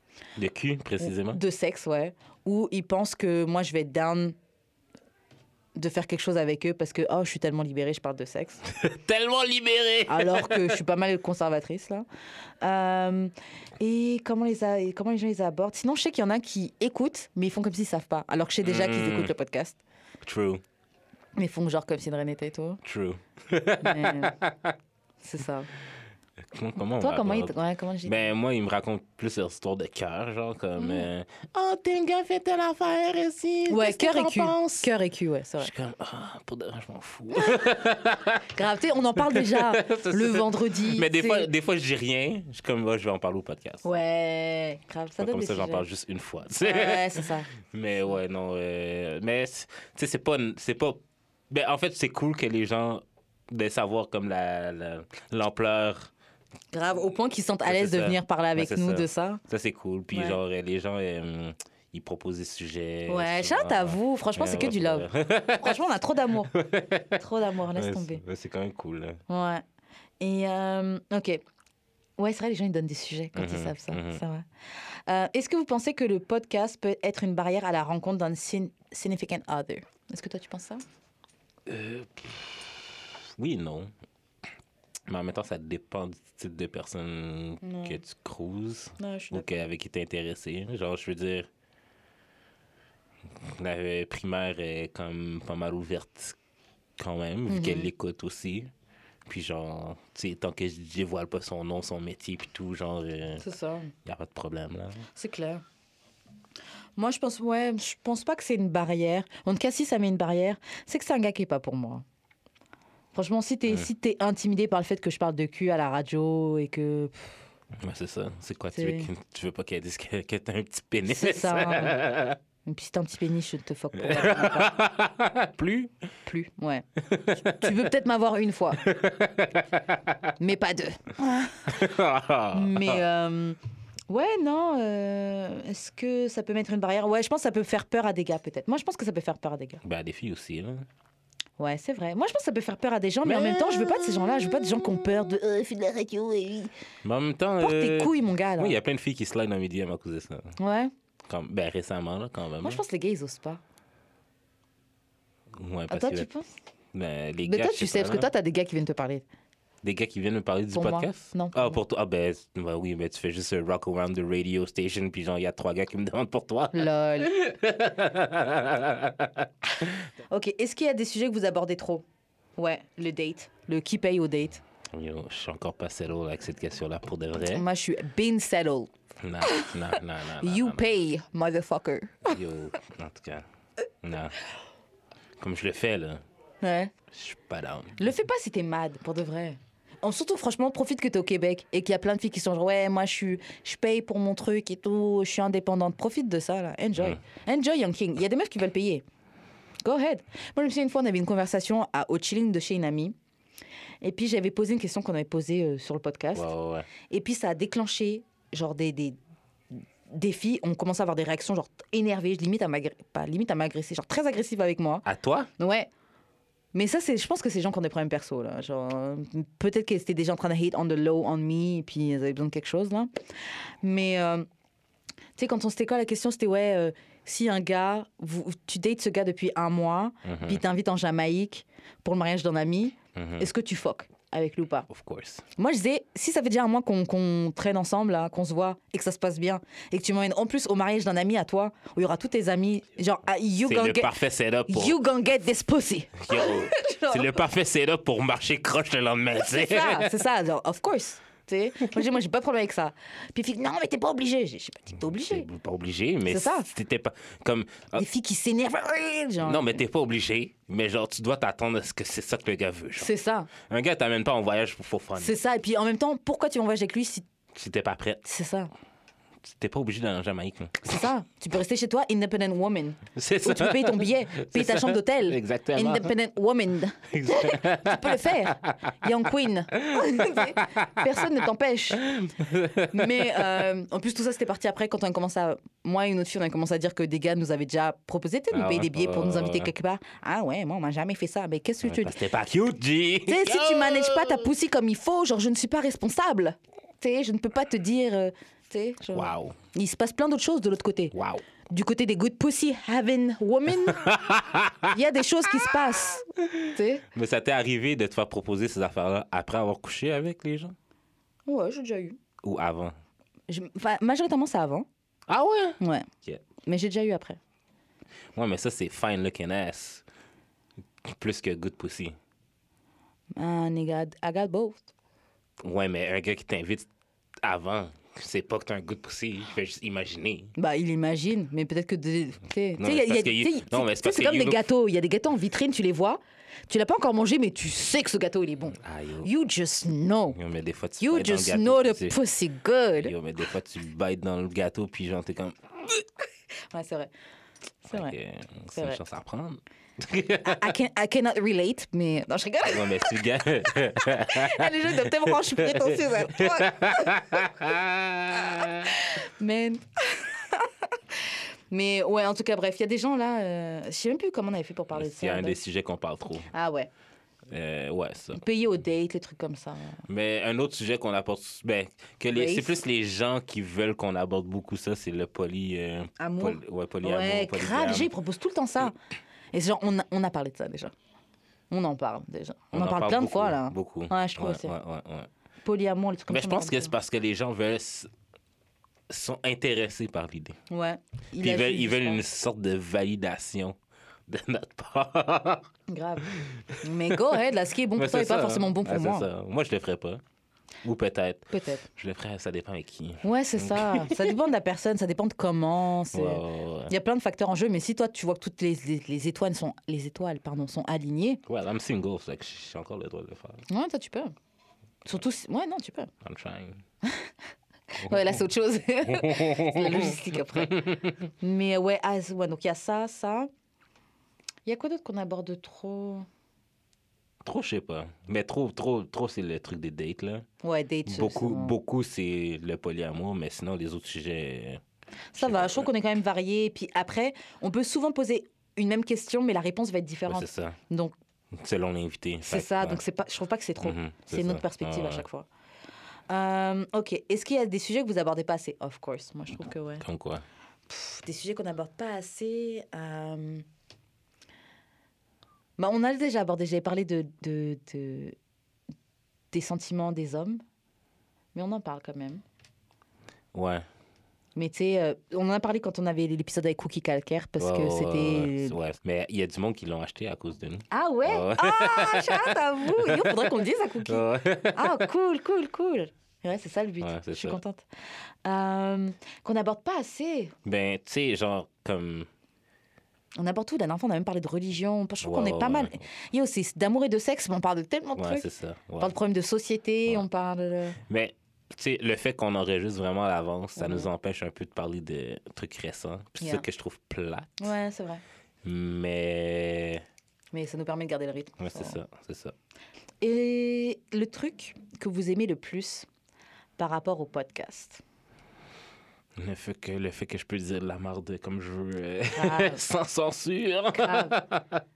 De cul, précisément? Euh, de sexe, ouais, ou ils pensent que moi, je vais être down de faire quelque chose avec eux parce que oh je suis tellement libérée je parle de sexe Tellement libéré! alors que je suis pas mal conservatrice là Euh, et comment les a- et comment les gens les abordent sinon je sais qu'il y en a qui écoutent mais ils font comme s'ils savent pas alors que je sais déjà qu'ils Mm. écoutent le podcast True, mais ils font genre comme si de rien n'était et tout true. Mais, c'est ça Comment, comment on toi comment ils m'aborde? ouais, comment j'ai Ben, moi, il me raconte plus leur histoire de cœur, genre comme. Mm. euh, oh, tel gars fait telle affaire ici. Ouais, qu'est-ce que cœur et t'en cul. penses? Cœur et cul, ouais, c'est vrai. Je suis comme, ah, pour de vrai, je m'en fous. Grave, tu sais, on en parle déjà C'est le ça. vendredi. Mais des tu fois, sais. des fois, je dis rien. Je suis comme, oh, je vais en parler au podcast. Ouais, grave, ça Comme donne comme des ça, j'en sujets. parle juste une fois. tu sais. Ouais, c'est ça. Mais ouais, non. euh, mais, c'est- tu sais, c'est pas. c'est pas ben, en fait, c'est cool que les gens. De savoir comme la- la- l'ampleur. Grave, au point qu'ils se sentent à Ouais, l'aise c'est de ça. venir parler avec c'est nous ça. de ça. ça, c'est cool. Puis, Ouais. genre, euh, les gens, euh, ils proposent des sujets. Ouais, souvent. chante à vous. Franchement, c'est que Ouais, du pour love. vrai. Franchement, on a trop d'amour. Trop d'amour, laisse Ouais, tomber. c'est- ouais, C'est quand même cool. là. Ouais. Et, euh, ok. Ouais, c'est vrai, les gens, ils donnent des sujets quand ils Mhm, savent ça. mhm. ça va. Euh, Est-ce que vous pensez que le podcast peut être une barrière à la rencontre d'un sin- significant other Est-ce que toi, tu penses ça Oui et non. Mais en même temps, ça dépend du type de personne que tu cruises Non, je suis ou que- avec qui t'es intéressé. Genre, je veux dire, la euh, primaire est comme pas mal ouverte quand même, vu Mhm. qu'elle l'écoute aussi. Puis genre, tu sais, tant que je dévoile pas son nom, son métier, puis tout, genre, euh, C'est ça. y a pas de problème, là. C'est clair. Moi, je pense, ouais, je pense pas que c'est une barrière. En tout cas, si ça met une barrière, c'est que c'est un gars qui est pas pour moi. Franchement, si t'es Ouais. si t'es intimidé par le fait que je parle de cul à la radio et que pff, Ouais, c'est ça. C'est quoi, tu veux, C'est- que- tu veux pas qu'elle dise que, que t'as un petit pénis? C'est ça. euh, et puis si t'es un petit pénis, je te fuck probablement pas Plus? plus. Ouais. Tu- Tu veux peut-être m'avoir une fois, mais pas deux. Ah. Mais euh, ouais, non. euh, Est-ce que ça peut mettre une barrière Ouais, je pense que ça peut faire peur à des gars peut-être. Moi, je pense que ça peut faire peur à des gars. Ben, des filles aussi, là. Ouais, c'est vrai. Moi, je pense que ça peut faire peur à des gens, mais en même temps, je veux pas de ces gens-là. Je veux pas de gens qui ont peur de. Euh, fais de la radio. et- Mais en même temps. Porte tes euh, couilles, mon gars. Là. Oui, il y a plein de filles qui slide dans mes DM à cause de ça. Ouais. Comme- ben, récemment, là, quand même. hein. Moi, je pense que les gars, ils osent pas. Ah, Ouais, Ah, parce toi, que tu penses ben, bah, les Mais gars, toi, je tu sais, pas, parce que là, toi, t'as des gars qui viennent te parler. Des gars qui viennent me parler du Pour moi, podcast. non, pour Ah, moi. pour toi. Ah, ben, c- ben oui, ben, tu fais juste euh, rock around the radio station, puis genre, il y a trois gars qui me demandent pour toi. Lol. ok, est-ce qu'il y a des sujets que vous abordez trop Ouais, le date. Le qui paye au date. Yo, je suis encore pas settled avec cette question-là pour de vrai. Moi, je suis been settled. Non, non, non, non. non, You non, pay, motherfucker. non. Yo, en tout cas. Non. Comme je le fais, là, Ouais. je suis pas down. Le fais pas si t'es mad, pour de vrai. En- surtout, franchement, profite que t'es au Québec et qu'il y a plein de filles qui sont genre, ouais, moi, je, suis, je paye pour mon truc et tout, je suis indépendante. Profite de ça, là. Enjoy. Enjoy, Young King. Il y a des meufs qui veulent payer. Go ahead. Moi, je me souviens, une fois, on avait une conversation à, au chilling de chez une amie. Et puis, j'avais posé une question qu'on avait posée euh, sur le podcast. Ouais, ouais, ouais. Et puis, ça a déclenché, genre, des, des, des filles ont commencé à avoir des réactions genre énervées, limite à m'agresser, pas limite à m'agresser, genre très agressives avec moi. À toi? Ouais. Mais ça, c'est, je pense que c'est des gens qui ont des problèmes perso, là. Genre, euh, peut-être qu'elles étaient déjà en train de hate on the low on me, puis elles avaient besoin de quelque chose, là. Mais, euh, tu sais, quand on s'était quoi, la question, c'était, ouais, euh, si un gars, vous, tu dates ce gars depuis un mois, Mhm, puis il t'invite en Jamaïque pour le mariage d'un ami, mhm. est-ce que tu fuck avec lui ou pas Of course. Moi, je disais, si ça fait déjà un mois qu'on qu'on traîne ensemble, là, qu'on se voit, et que ça se passe bien, et que tu m'emmènes en plus au mariage d'un ami à toi, où il y aura tous tes amis, genre, ah, you C'est le gonna get, parfait setup pour. you gonna get this pussy. Yo. C'est le parfait setup pour marcher croche le lendemain, tu sais. C'est ça, c'est ça, genre, of course. Tu sais, Moi, j'ai- moi, j'ai pas de problème avec ça. Puis, il fait, non, mais t'es pas obligé. J'ai j'ai pas dit que t'es obligé. T'es Pas obligé, mais C'est ça. si t'étais pas comme ah, Des filles qui s'énervent, ouais, genre. non, mais t'es pas obligé, mais genre tu dois t'attendre à ce que c'est ça que le gars veut. genre. C'est ça, Un gars t'amène pas en voyage pour faux fun. c'est ça. Et puis, en même temps, pourquoi tu vas en voyage avec lui si. Si t'es pas prête, C'est ça, t'es pas obligé d'aller en Jamaïque. là. c'est ça. Tu peux rester chez toi, independent woman. C'est ça. Ou tu peux payer ton billet, payer ta ça. chambre d'hôtel. Exactement. Independent woman. Exact. Tu peux le faire. Young Queen. Personne ne t'empêche. Mais euh, en plus, tout ça, c'était parti après quand on a commencé à. Moi et une autre fille, on a commencé à dire que des gars nous avaient déjà proposé de nous Ah payer ouais? des billets pour nous Ouais, inviter ouais. quelque part. Ah ouais, moi, on m'a jamais fait ça. Mais qu'est-ce que tu Parce que t'es pas cute, G. tu sais, si tu manages pas ta poussée comme il faut, genre, je ne suis pas responsable. Tu sais, je ne peux pas te dire. euh, tu sais, genre, Wow, Il se passe plein d'autres choses de l'autre côté. wow. Du côté des good pussy having women, il y a des choses qui se passent. Tu sais Mais ça t'est arrivé de te faire proposer ces affaires-là après avoir couché avec les gens Ouais, j'ai déjà eu. ou avant? Je- enfin, majoritairement, c'est avant. Ah ouais? Ouais. Yeah. Mais j'ai déjà eu après. Ouais, mais ça, c'est fine looking ass. Plus que good pussy. Ah, nigga, I got both. Ouais, mais un gars qui t'invite avant, c'est pas que t'as un good pussy. Je vais juste imaginer. Bah, il imagine, mais peut-être que. des- tu sais, Non, tu sais, il mais y a- c'est il y a- parce que il- tu sais, non, mais tu sais, c'est parce c'est que comme you des look- gâteaux. Il y a des gâteaux en vitrine, tu les vois. Tu l'as pas encore mangé, mais tu sais que ce gâteau, il est bon. Ah, yo. You just know. Yo, mais des fois, tu You bites dans le just gâteau, know puis the tu- pussy good. Yo, mais des fois, tu bites dans le gâteau, puis genre, t'es comme. Ouais, c'est vrai. C'est Fait vrai. que, C'est une vrai. chance à prendre. I, can- I cannot relate, mais. Non, je rigole. Ouais, mais si le gars. Ah, Les gens doivent tellement je suis prétentieuse. à toi. Man. Mais ouais, en tout cas, bref, il y a des gens là. euh, je sais même plus comment on avait fait pour parler de ça. C'est un là. des sujets qu'on parle trop. Ah ouais. Euh, ouais, ça. Payer au date, les trucs comme ça. Mais un autre sujet qu'on apporte, ben, que les, Race. c'est plus les gens qui veulent qu'on aborde beaucoup ça, c'est le poly. euh, Amour. poly- ouais, polyamour. ouais, polygame. grave. J'ai propose tout le temps ça. Et c'est genre, on a, on a parlé de ça déjà. On en parle déjà. On, en, parle, plein beaucoup, de fois là. Beaucoup. Ouais, je trouve Ouais, aussi. ouais, ouais, ouais. Polyamour, les trucs comme Mais ça. je on en pense parle que beaucoup. c'est parce que les gens veulent s- sont intéressés par l'idée. Ouais. Puis ils agit, veulent, ils veulent je une sorte de validation de notre part. pense. Grave. Mais go ahead, là, ce qui est bon Mais pour toi c'est n'est pas ça. hein. forcément bon Ouais, pour c'est moi. ça. Moi, je le ferais pas. Ou peut-être. Peut-être. Je le ferais, ça dépend avec qui. Ouais, c'est ça. Ça dépend de la personne, ça dépend de comment. c'est- Ouais, ouais, ouais. Il y a plein de facteurs en jeu, mais si toi, tu vois que toutes les, les- les étoiles sont, les étoiles, pardon, sont alignées, Well, I'm single, fait que j'ai encore le droit de le faire. ouais, toi, tu peux. Surtout si... Ouais, non, tu peux. I'm trying. Oh. Ouais, là, c'est autre chose. c'est la logistique après. Mais ouais, ah, ouais donc il y a ça, ça. Il y a quoi d'autre qu'on aborde trop Trop, je sais pas. Mais trop, trop, trop, c'est le truc des dates, là. Ouais, euh, date. Beaucoup, ça va. beaucoup, c'est le polyamour, mais sinon, les autres sujets. euh, Ça sais va, pas, je trouve qu'on est quand même varié. Puis après, on peut souvent poser une même question, mais la réponse va être ouais, différente. c'est ça. donc, Selon l'invité. c'est Fait que, ça. ouais. Donc, c'est pas, je trouve pas que c'est trop. Mhm, C'est une ça. autre perspective Ouais, à ouais. chaque fois. Euh, ok. Est-ce qu'il y a des sujets que vous abordez pas assez Of course. Moi, je trouve que ouais. Comme quoi. Pff, des sujets qu'on n'aborde pas assez. euh, Bah, on a déjà abordé. J'avais parlé de, de, de- des sentiments des hommes, mais on en parle quand même. Ouais. Mais tu sais, euh, on en a parlé quand on avait l'épisode avec Cookie Calcaire parce Ouais, que ouais, ouais, c'était. ouais. Ouais. Mais il y a du monde qui l'ont acheté à cause de nous. Ah ouais. Ouais. Ah, shout out à vous. Il faudrait qu'on le dise à Cookie. Ouais. Ah, cool, cool, cool. Ouais, c'est ça le but. Ouais, je c'est suis ça. contente. Euh, qu'on n'aborde pas assez. ben, tu sais, genre, comme. On aborde tout. La dernière fois, on a même parlé de religion. Je trouve Ouais, qu'on est ouais, pas mal. ouais. Yo, c'est d'amour et de sexe, mais on parle de tellement de Ouais, trucs. c'est ça. On Ouais. parle de problèmes de société, Ouais. on parle. de- Mais tu sais, le fait qu'on enregistre vraiment à l'avance, ça Ouais. nous empêche un peu de parler de trucs récents. Puis C'est Mhm. Yeah. ça que je trouve plate. Ouais, c'est vrai. Mais. Mais ça nous permet de garder le rythme. Ouais, c'est ça, c'est ça. Et le truc que vous aimez le plus par rapport au podcast Le fait que, le fait que je peux dire de la marde comme je veux, euh, Grave. sans censure. Grave.